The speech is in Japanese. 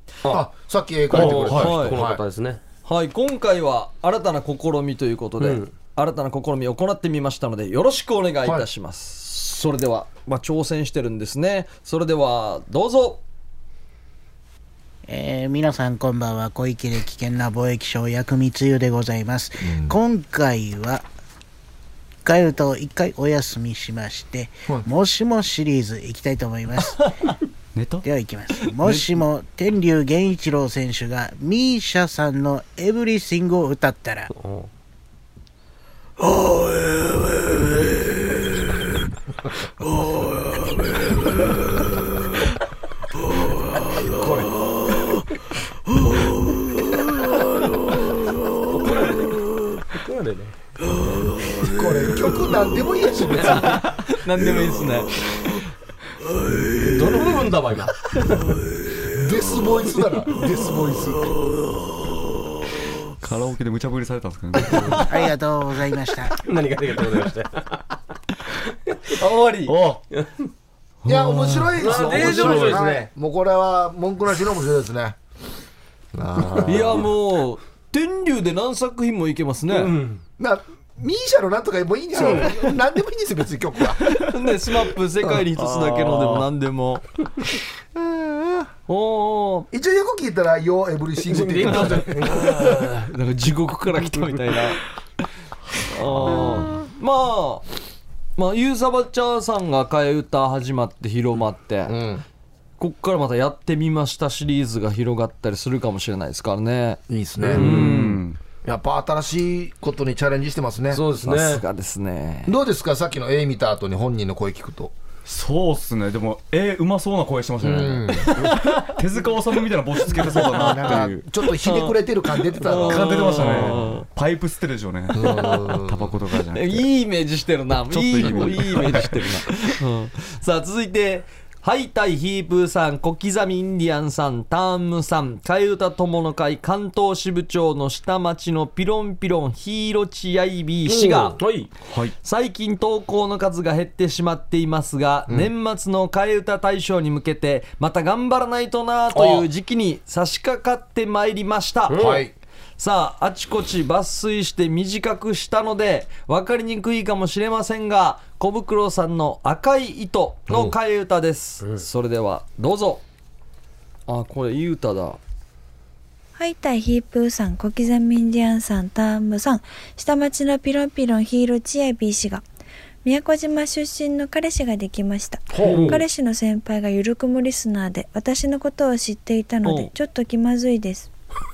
あさっき絵描いてくれたはい。この方ですね。はい。今回は新たな試みということで、うん。新たな試みを行ってみましたのでよろしくお願いいたします、それでは、まあ、挑戦してるんですね。それではどうぞ。えー皆さんこんばんは。小池で危険な貿易商薬味つゆでございます、今回は帰ると一回お休みしまして、はい。もしもシリーズいきたいと思います。ではいきます。もしも天竜源一郎選手がミーシャさんのエブリシングを歌ったら。これねこれ曲なんでもいいやし、別に。何でもいいですね。どの部分だわ今？デスボイスだな、デスボイス。カラオケで無茶ぶりされたんですかね。ありがとうございました。何がありがとうございました。あ終わり。お。いや面白いですよ。面白いですね。はい。もうこれは文句なしの面白いですね。あいやもう天竜で何作品もいけますね、なミーシャのなんとかもいいんですよ。何でもいいんですよ別に曲は。ね、スマップ世界に一つだけのでも何でも。おー。一応よく聞いたら「Yo Everything」って言ってます なんか地獄から来たみたいな。まあ、まあ、ユーサバチャーさんが替え歌始まって広まって、うん。こっからまたやってみましたシリーズが広がったりするかもしれないですからね。いいですね。うんやっぱ新しいことにチャレンジしてますね。そうですさすねがですね。どうですか？さっきの絵見た後に本人の声聞くと。そうっすね。でもえー、うまそうな声してましたね、手塚治虫みたいな帽子つけてそうだなってなんいうかちょっとひねくれてる感出てたの感じてましたうん。ねパイプ吸ってるでしょうねタバコとかじゃなくて。いいイメージしてるな。ちょっといいいいイイメージしてるな。うん。さあ、続いて、ハイタイヒープーさん、小刻みインディアンさん、ターンムさん、替え歌友の会、関東支部長の下町のピロンピロンヒーロチヤイビー氏が、はい。はい。最近投稿の数が減ってしまっていますが、年末の替え歌大賞に向けてまた頑張らないとなという時期に差し掛かってまいりました、はいさああちこち抜粋して短くしたので分かりにくいかもしれませんが小袋さんの「赤い糸」の替え歌です、それではどうぞ。あこれいい歌だ。はいたいヒープーさん、小刻みインディアンさん、ターンムさん、下町のピロンピロンヒーローチアビー氏が、宮古島出身の彼氏ができました。彼氏の先輩がゆるくもリスナーで、私のことを知っていたので、ちょっと気まずいです。